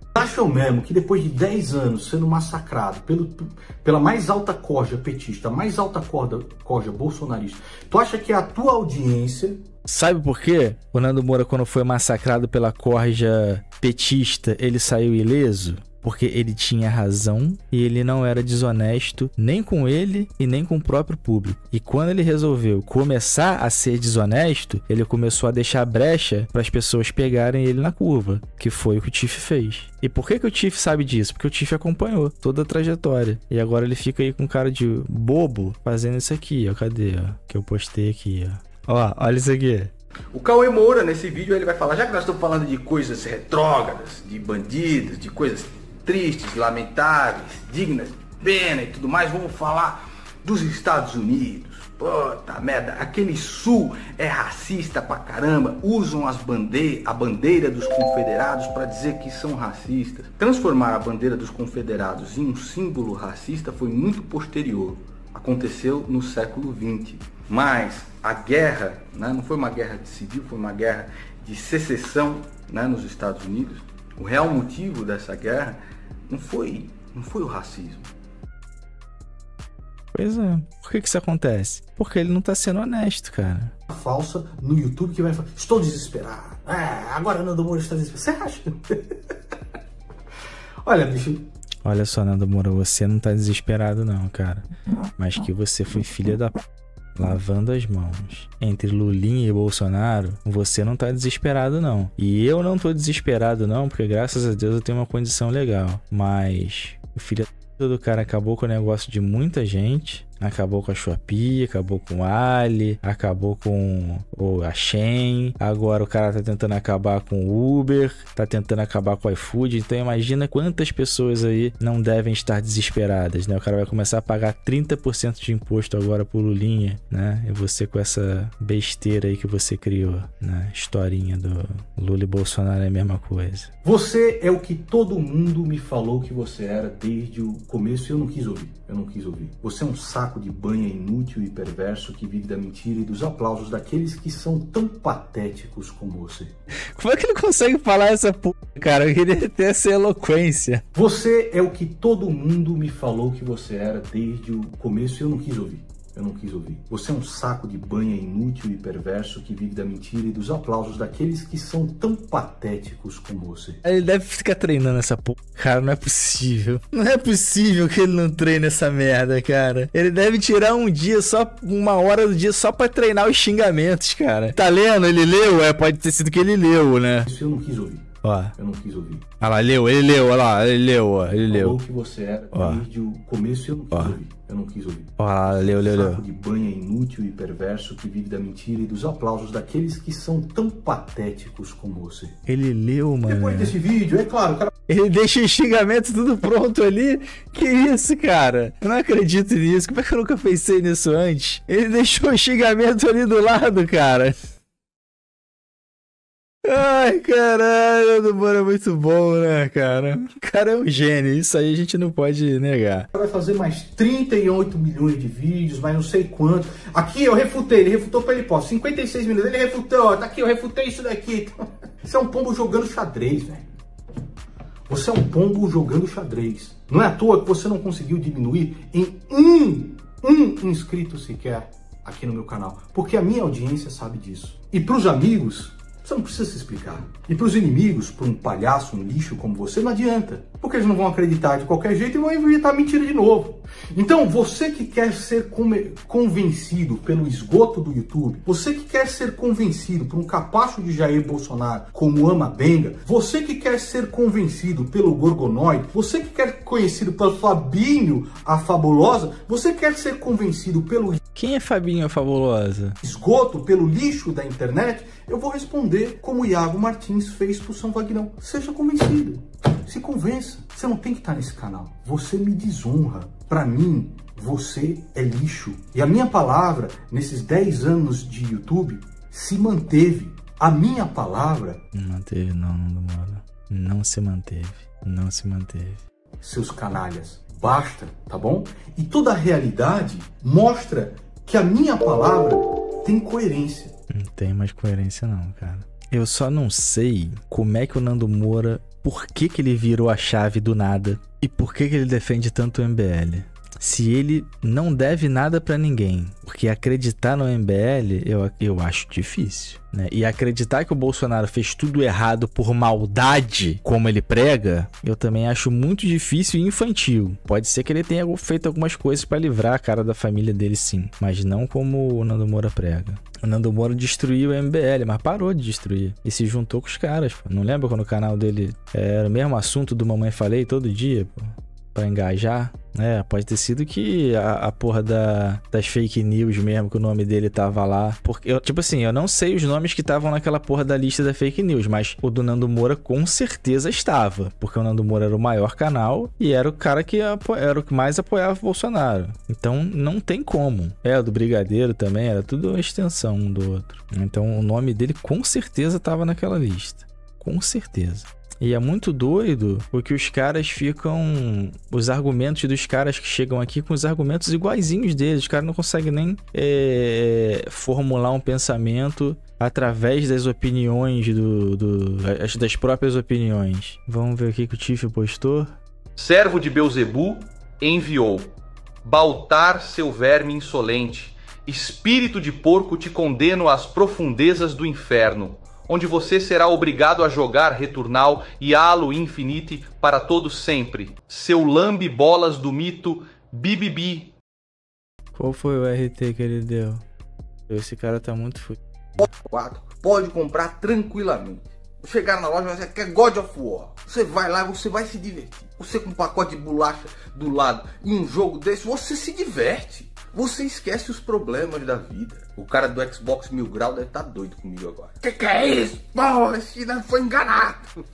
Acham mesmo que depois de 10 anos sendo massacrado pelo, pela mais alta corja petista, mais alta corda, corja bolsonarista, tu acha que a tua audiência Sabe por quê? O Nando Moura, quando foi massacrado pela corja petista, ele saiu ileso? Porque ele tinha razão e ele não era desonesto nem com ele e nem com o próprio público. E quando ele resolveu começar a ser desonesto, ele começou a deixar brecha para as pessoas pegarem ele na curva, que foi o que o Tiff fez. E por que, que o Tiff sabe disso? Porque o Tiff acompanhou toda a trajetória. E agora ele fica aí com cara de bobo fazendo isso aqui, ó. Cadê? Ó? Que eu postei aqui, ó. Ó, olha isso aqui. O Cauê Moura, nesse vídeo, ele vai falar, já que nós estamos falando de coisas retrógradas, de bandidos, de coisas tristes, lamentáveis, dignas de pena e tudo mais, vamos falar dos Estados Unidos. Puta merda, aquele sul é racista pra caramba, usam as bande a bandeira dos confederados para dizer que são racistas. Transformar a bandeira dos confederados em um símbolo racista foi muito posterior. Aconteceu no século XX. Mas a guerra, né, não foi uma guerra civil, foi uma guerra de secessão né, nos Estados Unidos, o real motivo dessa guerra não foi, não foi o racismo. Pois é. Por que, que isso acontece? Porque ele não tá sendo honesto, cara. Falsa no YouTube que vai falar, estou desesperado. É, agora Nando Moura está desesperado. Você acha? Olha, bicho, Olha só, Nando Moura, você não tá desesperado não, cara. Mas que você foi filha da p... lavando as mãos. Entre Lulinha e Bolsonaro, você não tá desesperado não. E eu não tô desesperado não, porque graças a Deus eu tenho uma condição legal. Mas o filho do cara acabou com o negócio de muita gente. Acabou com a Shopee, acabou com o Ali, acabou com o a Shen. Agora o cara tá tentando acabar com o Uber, tá tentando acabar com o iFood. Então imagina quantas pessoas aí não devem estar desesperadas, né? O cara vai começar a pagar 30% de imposto agora por Lulinha, né? E você com essa besteira aí que você criou, né? Historinha do Lula e Bolsonaro é a mesma coisa. Você é o que todo mundo me falou que você era desde o começo e eu não quis ouvir. Eu não quis ouvir. Você é um saco de banha inútil e perverso que vive da mentira e dos aplausos daqueles que são tão patéticos como você. Como é que ele consegue falar essa p... cara? Eu queria ter essa eloquência. Você é o que todo mundo me falou que você era desde o começo e eu não quis ouvir. Eu não quis ouvir. Você é um saco de banha inútil e perverso que vive da mentira e dos aplausos daqueles que são tão patéticos como você. Ele deve ficar treinando essa porra. Cara, não é possível. Não é possível que ele não treine essa merda, cara. Ele deve tirar um dia só, uma hora do dia só pra treinar os xingamentos, cara. Tá lendo? Ele leu? É, pode ter sido que ele leu, né? Isso eu não quis ouvir. Ó. Eu não quis ouvir. Ah lá, leu, ele leu, olha lá, ele leu, ó, ele leu. Falou que você era Ó. desde o começo e eu não quis Ó. ouvir. Eu não quis ouvir. Ó lá, leu, leu, leu. Saco de banha inútil e perverso que vive da mentira e dos aplausos daqueles que são tão patéticos como você. Ele leu, mano. Depois desse vídeo, é claro, cara Ele deixa o xingamento tudo pronto ali. Que isso, cara? Eu não acredito nisso. Como é que eu nunca pensei nisso antes? Ele deixou o xingamento ali do lado, cara. Ai, caralho, o Moro é muito bom, né, cara? O cara é um gênio, isso aí a gente não pode negar. vai fazer mais 38 milhões de vídeos, mas não sei quanto. Aqui eu refutei, ele refutou pra ele, pô, 56 minutos, ele refutou, ó, tá aqui, eu refutei isso daqui. Você é um pombo jogando xadrez, velho. Você é um pombo jogando xadrez. Não é à toa que você não conseguiu diminuir em um, um inscrito sequer aqui no meu canal. Porque a minha audiência sabe disso. E pros amigos, você não precisa se explicar. E pros inimigos, por um palhaço, um lixo como você, não adianta. Porque eles não vão acreditar de qualquer jeito e vão inventar mentira de novo. Então, você que quer ser convencido pelo esgoto do YouTube, você que quer ser convencido por um capacho de Jair Bolsonaro como ama Benga, você que quer ser convencido pelo Gorgonoide, você que quer conhecido pelo Fabinho a Fabulosa, você quer ser convencido pelo Quem é Fabinho a Fabulosa? esgoto, pelo lixo da internet, eu vou responder como o Iago Martins fez pro São Vagnão. Seja convencido. Se convença. Você não tem que estar nesse canal. Você me desonra. Pra mim, você é lixo. E a minha palavra, nesses 10 anos de YouTube, se manteve. A minha palavra, Não manteve, não, não demora. Não se manteve. Não se manteve. seus canalhas, basta, tá bom? E toda a realidade mostra que a minha palavra tem coerência. Não tem mais coerência não, cara. Eu só não sei como é que o Nando Moura, por que que ele virou a chave do nada e por que que ele defende tanto o MBL. Se ele não deve nada pra ninguém, porque acreditar no MBL eu, eu acho difícil, né? E acreditar que o Bolsonaro fez tudo errado por maldade, como ele prega, eu também acho muito difícil e infantil. Pode ser que ele tenha feito algumas coisas pra livrar a cara da família dele, sim, mas não como o Nando Moura prega. O Nando Moura destruiu o MBL, mas parou de destruir. E se juntou com os caras, pô. Não lembra quando o canal dele era o mesmo assunto do Mamãe Falei todo dia, pô? Pra engajar. É, pode ter sido que a, a porra da, das fake news mesmo, que o nome dele tava lá. Porque, eu, tipo assim, eu não sei os nomes que estavam naquela porra da lista da fake news, mas o do Nando Moura com certeza estava. Porque o Nando Moura era o maior canal e era o cara que era o que mais apoiava o Bolsonaro. Então não tem como. É, o do Brigadeiro também, era tudo uma extensão um do outro. Então o nome dele com certeza tava naquela lista. Com certeza. E é muito doido porque os caras ficam. Os argumentos dos caras que chegam aqui com os argumentos iguaizinhos deles. Os caras não conseguem nem é, formular um pensamento através das opiniões do, do as- das próprias opiniões. Vamos ver o que que o Tiff postou. Servo de Beuzebu enviou: Baltar, seu verme insolente, espírito de porco, te condeno às profundezas do inferno, onde você será obrigado a jogar returnal e halo infinite para todo sempre. Seu lambe bolas do mito, bibibi. Qual foi o RT que ele deu? Esse cara tá muito fudido. 4 pode comprar tranquilamente. Chegar na loja, você quer God of War. Você vai lá, você vai se divertir. Você com um pacote de bolacha do lado e um jogo desse, você se diverte. Você esquece os problemas da vida. O cara do Xbox Mil Grau deve estar doido comigo agora. Que que é isso? Porra, esse não foi enganado.